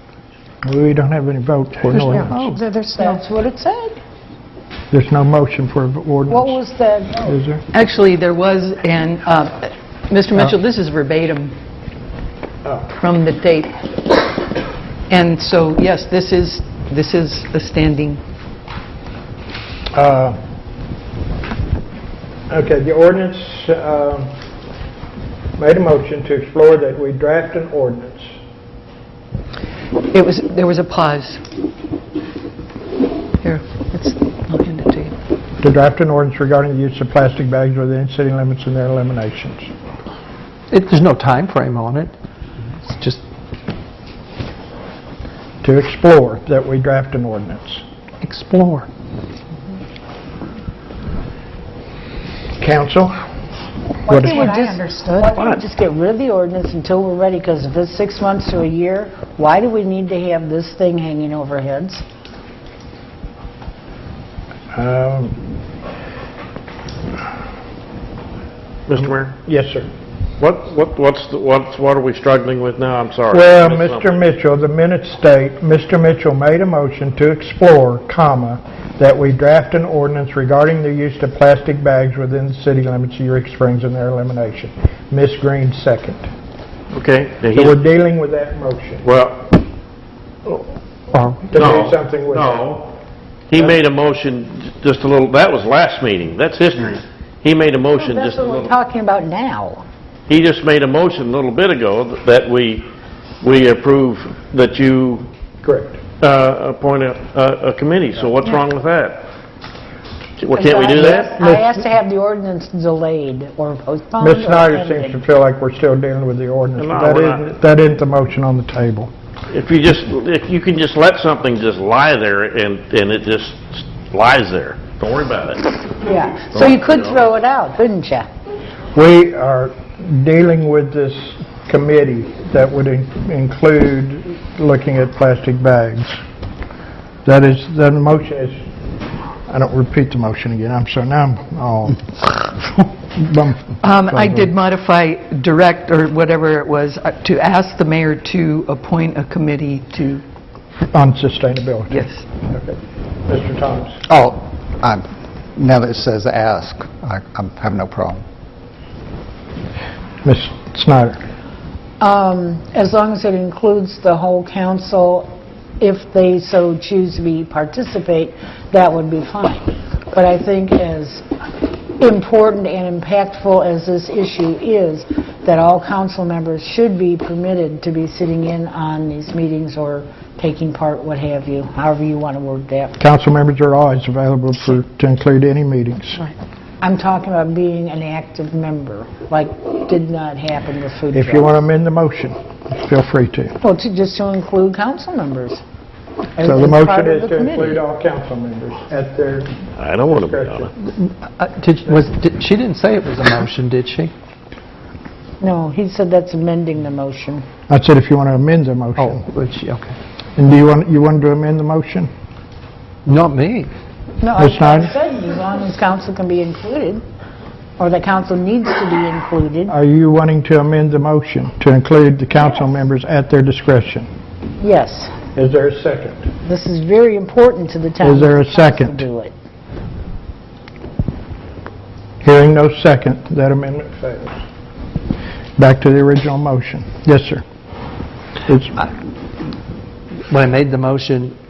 We don't have any votes for an Oh, ordinance. there- there's no, That's what it said. There's no motion for an What ordinance, was the, is there? Actually, there was, and, uh, Mr. Mitchell, this is verbatim Oh, from the date. And so, yes, this is, this is a standing, Uh, Okay, the ordinance, um, made a motion to explore that we draft an ordinance. it was, there was a pause. Here, it's, I'll hand it to you. To draft an ordinance regarding the use of plastic bags within city limits and their eliminations. It, there's no time frame on it. It's just, To explore that we draft an ordinance. explore. Council? why What is- can't we what I just, understood. why can't we just get rid of the ordinance until we're ready? Because if it's six months to a year, why do we need to have this thing hanging over heads? um, Mr. Mm-hmm. Mayor, Yes, sir. what, what, what's, the- what's, what are we struggling with now? I'm sorry. Well, I missed Mr. something. Mitchell, the minutes state, Mr. Mitchell made a motion to explore, comma, that we draft an ordinance regarding the use of plastic bags within the city limits of Eureka Springs and their elimination. Ms. Green, second. Okay. now So we're he- dealing with that motion Well, Are we? to do no. something with it. No. He made a motion j- just a little, that was last meeting. That's history. He made a motion That's just a what we're little, talking about now. he just made a motion a little bit ago th- that we, we approve that you, Correct. uh, appoint a, a- a committee. So what's wrong with that? Well, can't we do that? I asked to have the ordinance delayed or postponed. Ms. or Snyder pending. seems to feel like we're still dealing with the ordinance. No, but that we're not. isn't- That isn't the motion on the table. If you just, if you can just let something just lie there and, and it just lies there. Don't worry about it. Yeah, so you could throw it out, couldn't you? We are dealing with this committee that would in- include looking at plastic bags. That is, the motion is, I don't repeat the motion again, I'm sorry, now I'm all... bum- Um, I did modify direct, or whatever it was, uh, to ask the mayor to appoint a committee to, On sustainability. yes. Okay. Mr. Thomas? Oh, I'm, now that it says ask, I I have no problem. Ms. Snyder? Um, As long as it includes the whole council, if they so choose to be, participate, that would be fine. But I think as important and impactful as this issue is, that all council members should be permitted to be sitting in on these meetings or taking part, what have you, however you want to word that. Council members are always available for, to include any meetings. I'm talking about being an active member, like did not happen with food If trucks. you want to amend the motion, feel free to. Well, to, just to include council members. So the As part motion of is the to committee. include all council members at their I don't want to be on it. discretion. Uh, did, was, did- she didn't say it was a motion, did she? No, he said that's amending the motion. I said if you want to amend the Oh, motion. but she, okay. And do you want, you want to amend the motion? Not me. No, I Ms. Snyder? I said as long as council can be included, or the council needs to be included, Are you wanting to amend the motion to include the council members at their discretion? yes. Is there a second? This is very important to the town. Is there a for the council second? to do it. Hearing no second, that amendment fails. Back to the original motion. Yes, sir. It's- When I made the motion,